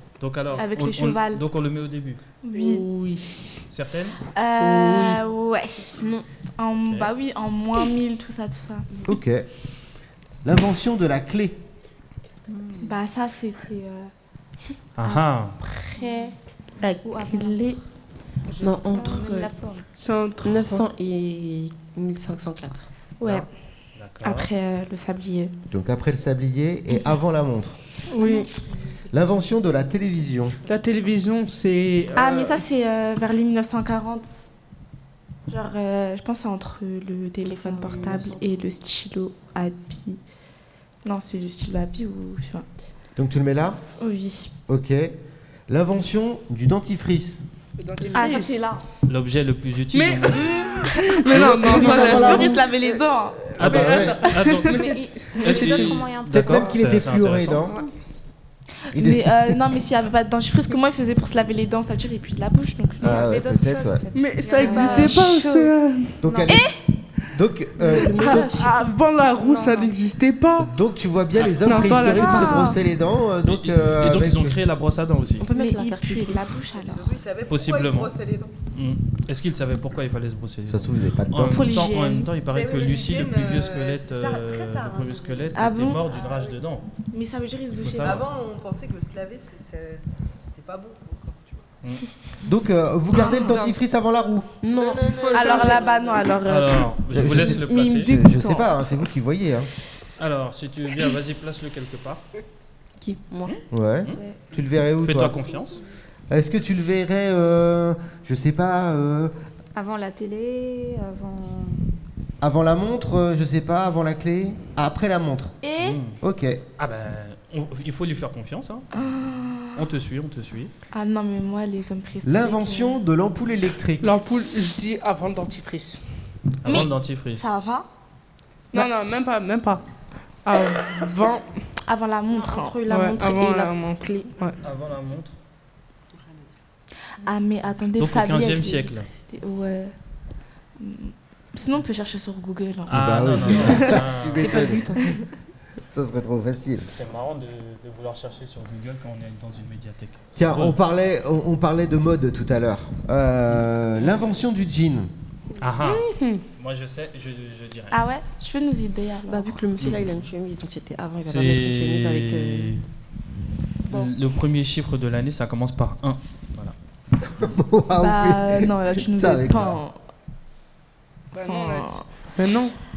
Donc alors. Avec on- les on- chevals. Donc on le met au début. Oui. Certaines Euh. Ouais. Non. En- Ok. Bah oui, en moins 1000, tout ça, tout ça. Ok. L'invention de la clé. Bah ça, c'était euh, Ah ah. après. Bah, ou avant. Non, entre euh, La forme. C'est entre 900 et 1504. Ouais, D'accord. après euh, le sablier. Donc après le sablier et avant la montre. Oui. L'invention de la télévision. La télévision, c'est. Ah, euh, mais ça, c'est euh, vers les 1940. Genre, euh, je pense que c'est entre le téléphone portable et le stylo à billes. Non, c'est le stylo à billes ou je sais pas. Donc tu le mets là Oh, oui. Ok. L'invention du dentifrice. Ah, ça, c'est là. L'objet le plus utile. Mais, au monde. mais non, non, Mais pas ça, la voilà. souris. se laver les dents. Ah bah bah ouais. Attends. Mais il- Est-ce je sais qu'il- pas comment il y a un- Peut-être D'accord, même qu'il était c'est- c'est fluoré intéressant. dans. Il Mais est- euh, non, mais s'il n'y avait pas de dentifrice, comment il faisait pour se laver les dents, ça veut dire, et puis de la bouche donc, Ah, ouais, peut-être, ouais. Mais ça Il y a pas- n'existait pas chaud. aussi. hein. Donc, Non. Eh elle- donc, euh, donc, Avant la roue, Non, ça non. n'existait pas. donc tu vois bien les hommes Non, attends, préhistoriques Ah. là- se Ah. brosser les dents. euh, donc, et, et euh, donc, avec- ils ont créé la brosse à dents aussi. On peut Mais mettre la il carte puait ici. de la bouche alors. Surtout, ils savaient pourquoi ils se Possiblement. brossaient les dents. Mm. Est-ce qu'ils savaient pourquoi il fallait se brosser les Ça dents se trouve, ils n'avaient pas de en dents. Pour même, temps, en l'hygiène. même temps, il paraît Mais que oui, Lucie, le l'hygiène, plus vieux euh, squelette, c'est tard- très euh, tard, le premier hein. squelette, Ah était bon mort d'une rage de dents. Mais ça veut dire, ils se Faut douchaient. savoir. Avant, on pensait que se laver, c'est- c'est- c'était pas bon. Donc, euh, vous gardez le dentifrice avant la roue. Non, Alors là-bas, non, alors. euh, Alors, je vous Je laisse sais- le mais il me placer. dit- Je sais Dégoûtant. pas, hein, c'est vous qui voyez. hein. Alors, si tu veux bien, vas-y, place-le quelque part. qui Moi. Ouais. Tu le verrais où Fais-toi toi confiance. Est-ce que tu le verrais, euh, je sais pas, euh, Avant la télé, avant. avant la montre, euh, je sais pas, avant la clé, après la montre. Et Ok. Ah ben, on- il faut lui faire confiance. hein. On te suit, on te suit. Ah non, mais moi, les hommes préhistoriques. L'invention de l'ampoule électrique. L'ampoule, je dis avant le dentifrice. Avant Mais- le dentifrice. Ça va pas Non, non, même pas, même pas. Avant, Avant la montre. hein. Entre la ouais, montre avant et la la montre. clé. Avant la montre. Ah, mais attendez, Donc au Fabi, elle 15e était- siècle. c'était- Ouais. Hmm. Sinon, on peut chercher sur Google. hein. Ah Bah non, oui. non, non, ah, Tu m'étonnes. Ça serait trop facile. C'est marrant de, de vouloir chercher sur Google quand on est dans une médiathèque. Tiens, Bon. on parlait, on, on parlait de mode tout à l'heure. Euh, L'invention du jean. Ah ah. Mmh. Moi je sais, je, je dirais. Ah ouais Tu peux nous aider alors Bah, vu que le monsieur là, il a une chemise, donc c'était avant, il va C'est pas mettre une chemise avec. euh, Bon. le premier chiffre de l'année, ça commence par 1. Waouh, Bah, Ah oui. non, là, tu nous Ça, aides avec pas. ça. hein. Bah non, là, Enfin, Mais non.